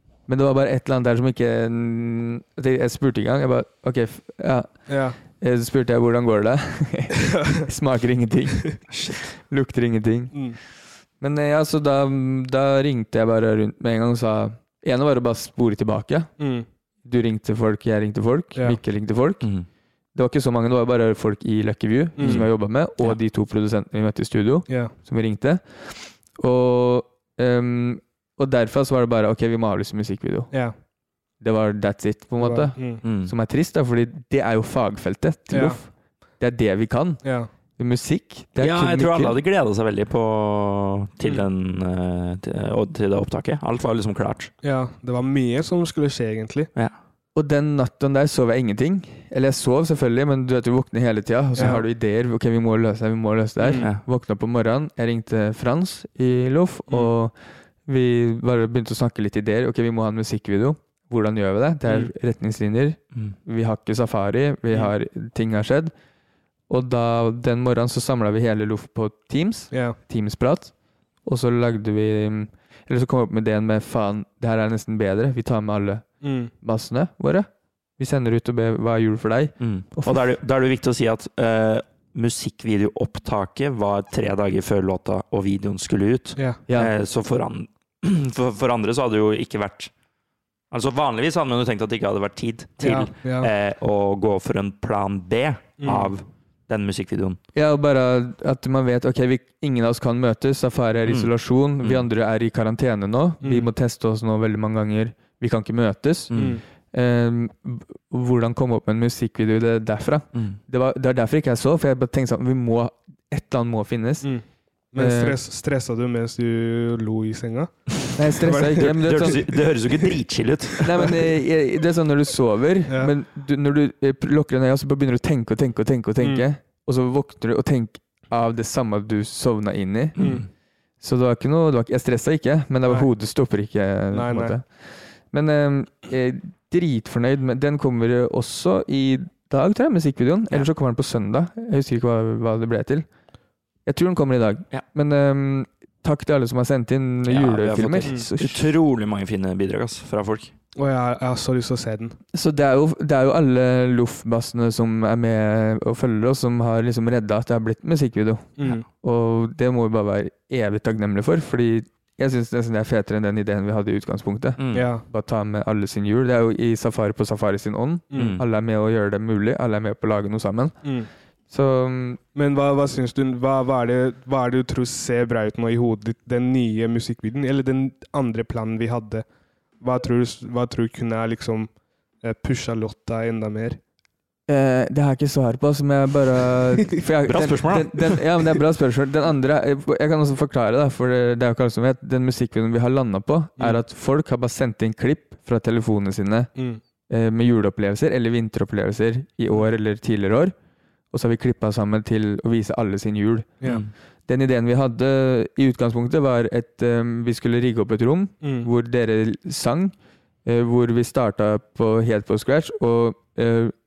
Men det var bare et eller annet der som ikke at Jeg jeg spurte ikke engang. Jeg bare OK, f ja. Ja. Eh, Så spurte jeg hvordan går det. Smaker ingenting. Lukter ingenting. Mm. Men eh, ja, så da, da ringte jeg bare rundt med en gang og sa En var å bare spore tilbake. Mm. Du ringte folk, jeg ringte folk, Ja. Mikkel ringte folk. Mm. Det var ikke så mange, det var bare folk i Lucky View Mm. som jeg jobba med, og Ja. de to produsentene vi møtte i studio, ja. som vi ringte. Og, ehm, og derfra så var det bare OK, vi må avlyse musikkvideo. Ja. Det var that's it, på en måte. Mm. Mm. Som er trist, da, fordi det er jo fagfeltet til Ja. Loff. Det er det vi kan. Ja. Musikk. Det er Ja, kun jeg tror Mikkel. alle hadde gleda seg veldig på, til, Mm. den, eh, til, og til det opptaket. Alt var liksom klart. ja. Det var mye som skulle skje, egentlig. Og den natten der sov jeg ingenting. Eller jeg sov selvfølgelig, men du vet du våkner hele tida, og så Ja. har du ideer. Ok, vi må løse det, vi må løse det her. Mm. Ja. Våkna opp om morgenen, jeg ringte Frans i Loff, Mm. og vi bare begynte å snakke litt ideer. Ok, vi må ha en musikkvideo. Hvordan gjør vi det? Det er Mm. retningslinjer. Mm. Vi har ikke safari. Vi Mm. har, ting har skjedd. Og da, den morgenen så samla vi hele Loff på Teams. Ja. Teams-prat. Og så lagde vi Eller så kom vi opp med ideen med faen, det her er nesten bedre. Vi tar med alle Mm. bassene våre. Vi sender ut og ber hva er jul for deg. Mm. Og da er, det, da er det jo viktig å si at eh, musikkvideoopptaket var tre dager før låta og videoen skulle ut. Ja. Ja. Eh, så for, an for, for andre så hadde det jo ikke vært Altså Vanligvis hadde man jo tenkt at det ikke hadde vært tid til Ja. Ja. eh, å gå for en plan B Mm. av den musikkvideoen. ja, og bare at man vet ok, vi, ingen av oss kan møtes. Safari er i Mm. isolasjon. Vi Mm. andre er i karantene nå. Vi Mm. må teste oss nå veldig mange ganger. Vi kan ikke møtes. Mm. Ehm, h- hvordan komme opp med en musikkvideo i det derfra? Mm. Det, var, det er derfor ikke jeg så, for jeg bare tenkte sånn vi må, Et eller annet må finnes. Mm. Men Eh. stress, stressa du mens du lo i senga? Nei, jeg stressa ikke. Men Det, det, er høres, sånn, jo- det høres jo ikke dritchill ut. Nei, men eh, jeg- Det er sånn når du sover, Ja. men du, når du eh, pr- lukker øynene, så bare begynner du å tenke og tenke og tenke, og tenke Og så våkner du og tenker av det samme du sovna inn i. Mm. Så det var ikke noe det var, ikke- Jeg stressa ikke, men det var Nei. hodet stopper ikke. eh, på en Nei, nei. måte. Men eh, jeg er dritfornøyd med Den kommer også i dag, tror jeg, musikkvideoen. Eller så kommer den på søndag. Jeg husker ikke hva, hva det ble til. Jeg tror den kommer i dag. Ja. Men eh, takk til alle som har sendt inn Ja, vi har fått julefilmer. helt Så Utrolig mange fine bidrag ass, fra folk. Og jeg, jeg har så lyst til å se den. Så det er jo, det er jo alle loffbassene som er med og følger oss, som har liksom redda at det har blitt musikkvideo. Mm. Og det må vi bare være evig takknemlige for, fordi jeg syns nesten det er fetere enn den ideen vi hadde i utgangspunktet. Mm. Ja. Bare ta med alle sin jul. Det er jo i Safari på Safari sin ånd. Mm. Mm. Alle er med å gjøre det mulig. Alle er med på å lage noe sammen. Mm. Så mm, Men hva, hva syns du hva, hva, er det, hva er det du tror ser bra ut nå i hodet ditt? Den nye musikkvideoen, eller den andre planen vi hadde? Hva tror du, hva tror du kunne ha liksom eh, pusha Lotta enda mer? Eh, det har jeg ikke svar på, som jeg bare for jeg, Bra spørsmål, da. den, den, den, Ja, men det er bra spørsmål. Den andre eh, Jeg kan også forklare, da, for det er jo ikke alle som vet. Den musikkvideoen vi har landa på, er at folk har bare sendt inn klipp fra telefonene sine Mm. eh, med juleopplevelser eller vinteropplevelser i år eller tidligere år. Og så har vi klippa sammen til å vise alle sin jul. Ja. Den ideen vi hadde i utgangspunktet, var at eh, vi skulle rigge opp et rom Mm. hvor dere sang, eh, hvor vi starta på, helt på scratch, og eh,